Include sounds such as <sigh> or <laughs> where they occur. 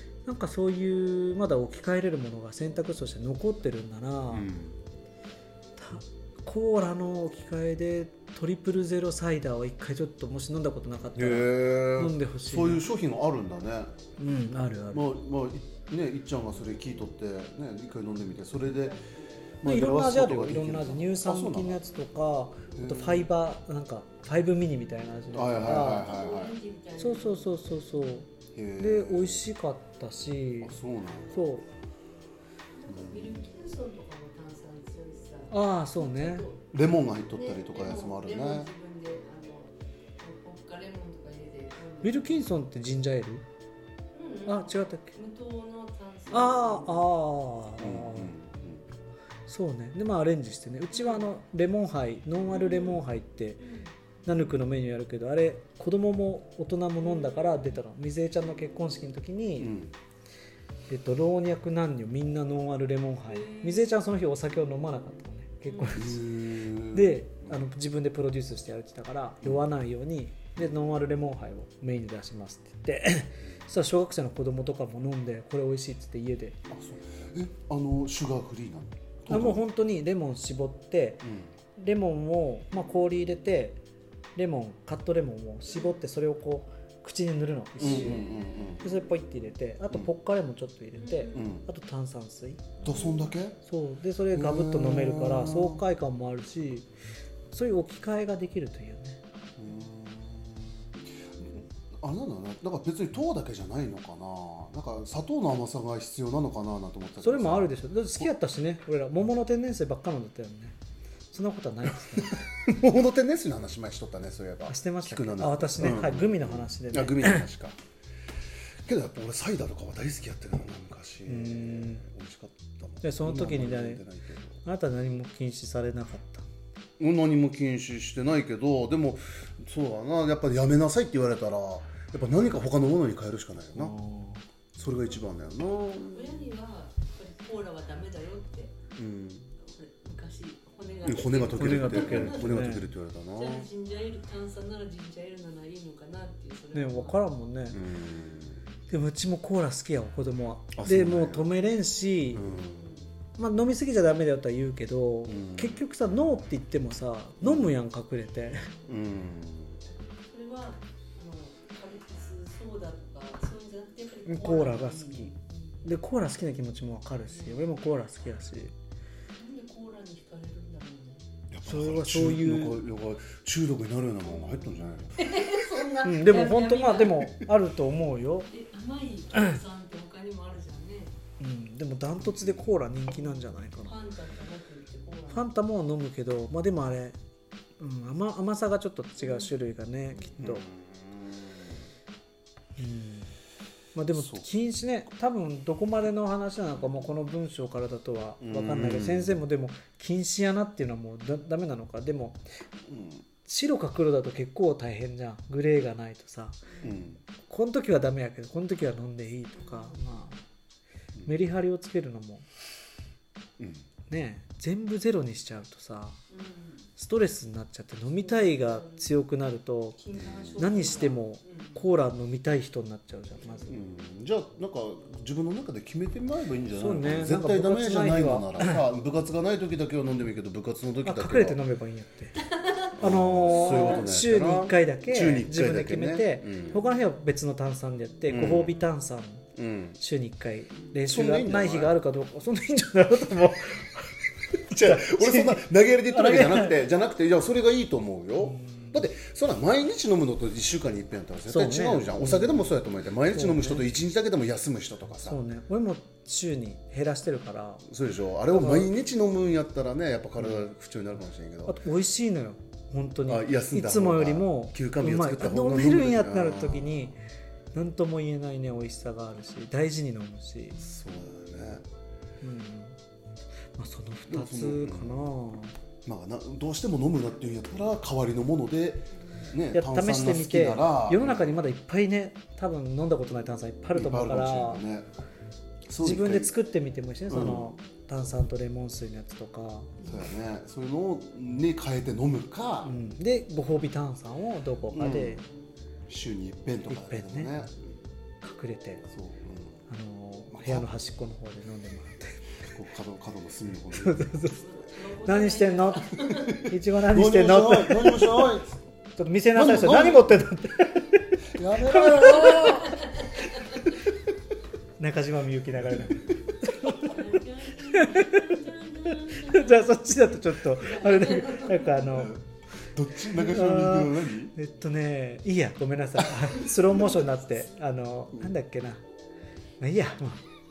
なんかそういうまだ置き換えれるものが選択肢として残ってるんだな、うんたコーラの置き換えでトリプルゼロサイダーを一回ちょっともし飲んだことなかったへら、え飲んでほしいなそういう商品があるんだねうんあるある、まあまあいねいっちゃんがそれ聞いとってね一回飲んでみてそれでまあ、いろんな味あるよいろんな味乳乳酸酸菌のやつつとかうんあとファイバーなんかファイブミニみたいな味とか、はいはいはいはいはオレンジみたいなそうそうそうそうそういへで美味いしかったしあそうなんだそうミルキーソンとかも炭酸強いしさああそうねレモンが入っとったりとかやつもあるレモンね自分であのポッカレモンとか入れてウィルキンソンってジンジャーエールうんうんあ違ったっけ無糖のああ炭酸ああ、うんうんそうねでまあアレンジしてねうちはあのレモンハイノンアルレモンハイってナヌクのメニューやるけどあれ子供も大人も飲んだから出たの水江ちゃんの結婚式の時に、うんうんえっと、老若男女みんなノンアルレモンハイ水江ちゃんその日お酒を飲まなかったのね結構、うんであの自分でプロデュースしてやるって言ったから酔わないようにでノンアルレモンハイをメインで出しますって <laughs> 言ってそしたら小学生の子供とかも飲んでこれ美味しいっつって家であそうえあのシュガーフリーなのあもう本当にレモン絞ってレモンを、まあ、氷入れてレモンカットレモンを絞ってそれをこう口に塗るの一うんうん周、でそれポイって入れてあとうんポッカレモンちょっと入れて、うんうんうんあと炭酸水とそんだけそうでそれガブッと飲めるからうん爽快感もあるしそういう置き換えができるというねあれなんだよねなんか別に糖だけじゃないのかななんか砂糖の甘さが必要なのかななんて思ってたけどさそれもあるでしょだって好きやったしね俺ら桃の天然水ばっか飲んでたよねそんなことはないですね桃の天然水の話前しとったねそういえばあしてましたっ聞くけなあ私ね、うんはいグミの話であねグミの話かけどやっぱ俺サイダーとかは大好きやったけどな昔う美ん味しかったもんでその時にね今は飲んでないけどあなたは何も禁止されなかった何も禁止してないけどでもそうだなやっぱやめなさいって言われたらやっぱ何か他のものに変えるしかないよなそれが一番だよな親にはやっぱりコーラはダメだよってううん昔骨が骨が溶けるっ骨が溶けてる骨が溶けるって言われたなじゃあジンジャーエール炭酸ならジンジャーエールならいいのかなっていうそねれ分からんもんね、うでもうちもコーラ好きやわ子供はあそうでなんやもう止めれんし、んまあ、飲み過ぎちゃダメだよとは言うけど、ん結局さノーって言ってもさ飲むやん隠れてうんうんそれはあのカルピスソーダとかそういうんじゃなくてやっぱりコーラが好いいきでコーラ好きな気持ちも分かるし俺もコーラ好きやしなんでコーラに惹かれるんだろうねやっぱそれはそういう中毒中毒になるようなもんが入ったんじゃないのそんな、うん、でも本当まあでももあると思うよ、甘い炭酸って他にもあるじゃんねうん、でもダントツでコーラ人気なんじゃないかフなァンタとかなくってコーラファンタも飲むけどまあでもあれ、うん、甘甘さがちょっと違う種類がねきっと、うんまあでもそう禁止ね多分どこまでの話なのかもうこの文章からだとは分かんないけうんど先生もでも禁止やなっていうのはもうだダメなのかでも白か黒だと結構大変じゃんグレーがないとさうんうんこの時はダメやけどこの時は飲んでいいとかまあメリハリをつけるのもうんね全部ゼロにしちゃうとさうんストレスになっちゃって飲みたいが強くなると禁断症状何してもうんコーラ飲みたい人になっちゃうじゃんまずうんじゃあなんか自分の中で決めてもらえばいいんじゃないのそうね絶対ダメじゃないのならあ部活がない時だけは飲んでもいいけど部活の時だあけは隠れて飲めばいいんやっ <laughs> てあのーそういうことね週に1回だけ週に一自回分だでけ決ねめて、うん他の日は別の炭酸でやって、うんご褒美炭酸うん週に1回練習がそんでいいんじゃなないい日があるかどうかそんでいいんじ <laughs> ゃないかと思うじゃあ俺そんな投げ入れて言ったわけじゃなくてじゃなくていやそれがいいと思うよだってそんな毎日飲むのと1週間に一遍やったら絶対違うじゃんそうねお酒でもそうやと思うよ毎日飲む人と1日だけでも休む人とかさそうね俺も週に減らしてるからそうでしょあれを毎日飲むんやったらねやっぱ体が不調になるかもしれんけあどと美味しいのよ本当にあ休んいだ方がつもよりも休暇日うをまい作った方飲がめるんやってなる時に何とも言えないね美味しさがあるし大事に飲むし、そうだよねうんまあ、そのでも2そつのかな、まあなどうしても飲むなっていうんやったら代わりのものでねいや炭酸が試してみ好てきなら世の中にまだいっぱいね多分飲んだことない炭酸いっぱいあると思うからいっぱいあるもしれないねそう自分で作ってみてもいいしね、んその炭酸とレモン水のやつとか、そうやねそういうのをに変えて飲むか、うんでご褒美炭酸をどこかで週に一遍とかだけどね一遍ね隠れて、そう、あのまあ部屋の端っこの方で飲んでもらってうん、こう角角の隅の方に「何してん <laughs> の? 」「いちご何してんの?」って飲みましょう飲みましちょっと見せなさいそれ何何持ってんのってょうやめろよ <laughs> 中島みゆき流れないじじゃ <laughs> ゃあそっちだとちょっとあれだけどなんかあのどっち中島みゆきのえっとねいいやごめんなさい <laughs> スローモーションになってあのなんだっけなまあいいやもう